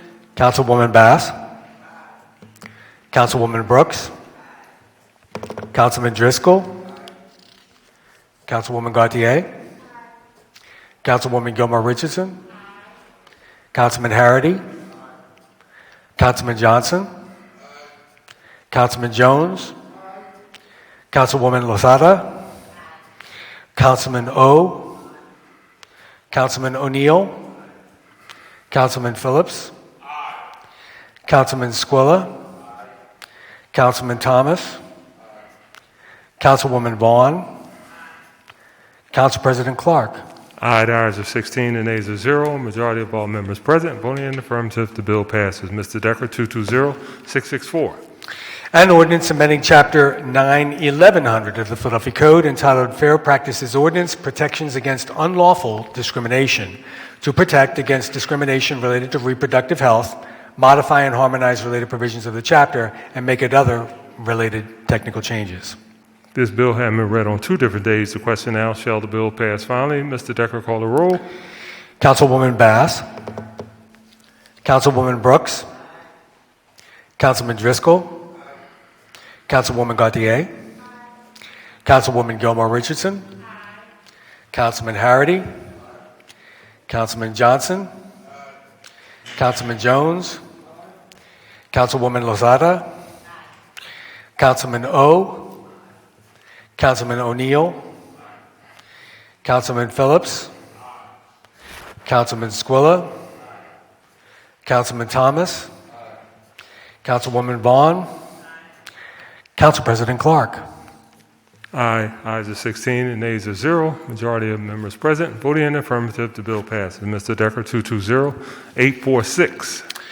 Councilwoman Bass. Councilwoman Brooks. Councilman Driscoll. Councilwoman Gautier. Councilwoman Gilmore Richardson. Councilman Harity. Councilman Johnson. Councilman Jones. Councilwoman Lozada. Councilman O. Councilman O'Neill. Councilman Phillips. Councilman Squilla. Councilman Thomas. Councilwoman Vaughn. Council President Clark. Aye, the ayes are 16 and nays are 0. Majority of all members present voting in the affirmative, the bill passes. Mr. Decker, 220-664. An ordinance amending Chapter 91100 of the Philadelphia Code entitled Fair Practices Ordinance Protections Against Unlawful Discrimination to protect against discrimination related to reproductive health, modify and harmonize related provisions of the chapter, and make it other related technical changes. This bill having been read on two different days, the question now, shall the bill pass finally? Mr. Decker called a roll. Councilwoman Bass. Councilwoman Brooks. Councilman Driscoll. Councilwoman Gauthier. Councilwoman Gilmore Richardson. Councilman Harity. Councilman Johnson. Councilman Jones. Councilwoman Lozada. Councilman O. Councilman O'Neill. Councilman Phillips. Councilman Squilla. Councilman Thomas. Councilwoman Vaughn. Council President Clark. Aye, ayes are 16 and nays are 0. Majority of members present voting in the affirmative, the bill passes. Mr. Decker, 220-846.